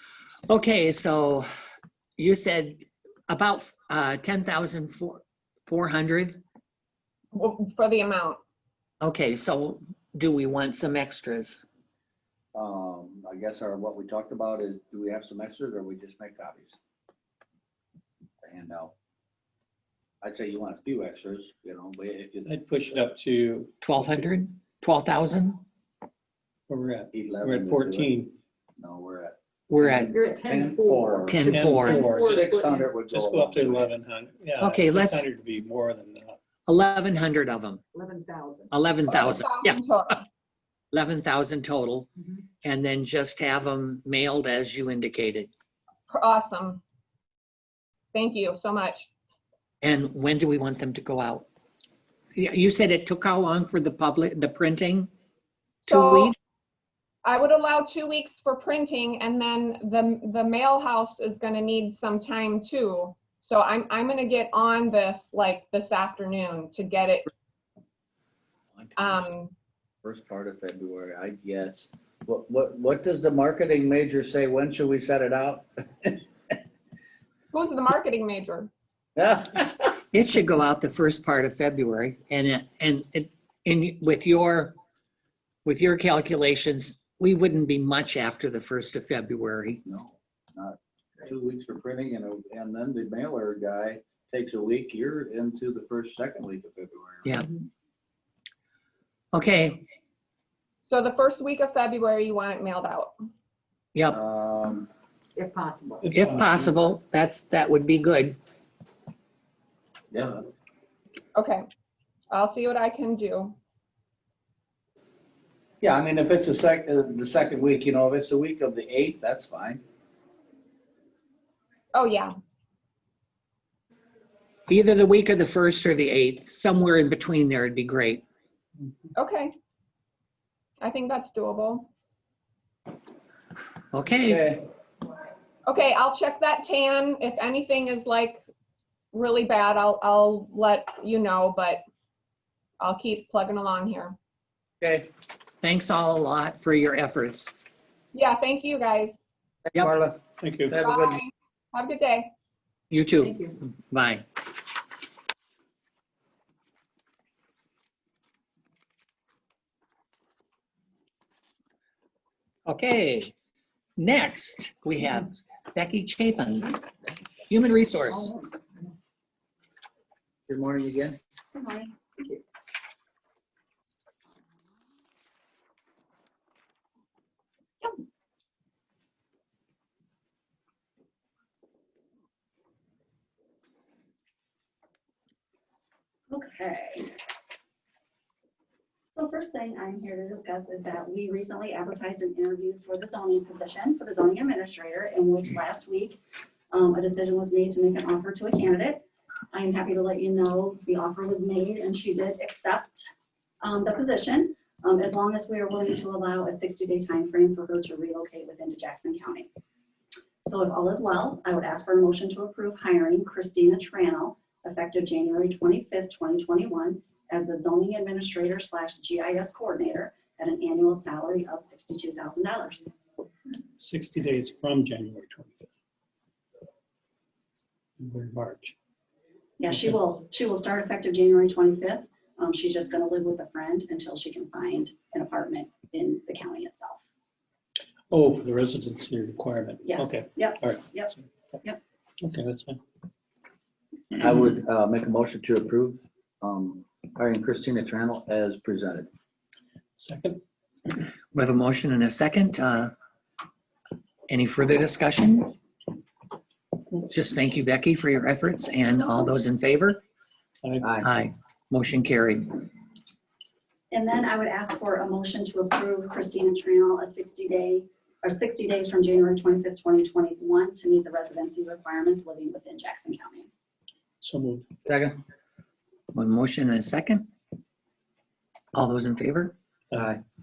Okay, so you said about uh, 10,400. Well, For the amount, Okay, so do we want some extras? Um, I guess our, what we talked about is, do we have some extras or we just make copies? To hand out. I'd say you want a few extras, you know, but if you, I'd push it up to, 1,200, 12,000? where we're at, eleven. we're would do at it. 14. No, we're at We're at You're at ten four. 10, 4. 10,400. Six hundred would go. Just go up to a long way. 1,100. Yeah, Okay, let's- 600 would be more than that. 1,100 of them, Eleven thousand. 11,000. Yeah, 12,000 total. 11,000 total. Mhm. And then just have them mailed as you indicated. awesome. Thank you so much. And when do we want them to go out? You you said it took how long for the public, the printing? Two So weeks? I would allow two weeks for printing and then the, the mail house is gonna need some time too. So I'm, I'm gonna get on this like this afternoon to get it, um, First part of February, I guess. What, what, what does the marketing major say? When should we set it out? who's the marketing major? Yeah. It should go out the first part of February and, it- and, it- and with your, with your calculations, we wouldn't be much after the first of February. No, not two weeks for printing and, a- and then the mailer guy takes a week. You're into the first, second week of February. Yeah. Okay, So the first week of February, you want it mailed out. yep, Um, If possible. if possible, that's, that would be good. yeah, Okay. I'll see what I can do. yeah, I mean, if it's the sec, uh, the second week, you know, if it's the week of the eighth, that's fine. Oh, yeah. Either the week of the first or the eighth, somewhere in between there would be great. Okay. I think that's doable. Okay, Okay, Okay, I'll check that tan. If anything is like really bad, I'll, I'll let you know, but I'll keep plugging along here. okay. thanks all a lot for your efforts. Yeah, thank you guys. Yep. Marla, Thank you. have a good, Bye. Have a good day. You too, Thank you. bye. Okay, next, we have Becky Chapin, Human Resource. good morning again. Okay. So first thing I'm here to discuss is that we recently advertised an interview for the zoning position for the zoning administrator, in which last week um, a decision was made to make an offer to a candidate. I am happy to let you know the offer was made and she did accept um, the position, um, as long as we are willing to allow a 60-day time frame for her to relocate within to Jackson County. So if all is well, I would ask for a motion to approve hiring Christina Tranel effective January 25th, 2021, as the zoning administrator slash GIS coordinator at an annual salary of $62,000. 60 days from January 25th. We're in March. Yeah, she Okay. will, she will start effective January 25th. Um, She's just going to live with a friend until she can find an apartment in the county itself. Oh, for the residency requirement. Yes. Okay, Yep, all right. Yep. Yep. Okay, that's fine. I would uh, make a motion to approve um, hiring Christina Tranel as presented. Second, We have a motion and a second. Uh, Any further discussion? Just thank you, Becky, for your efforts, and all those in favor? I Aye. Aye. Motion carried. And then I would ask for a motion to approve Christina Tranel a 60-day, or 60 days from January 25th, 2021, to meet the residency requirements living within Jackson County. so moved. Second? One motion and a second. All those in favor? Aye.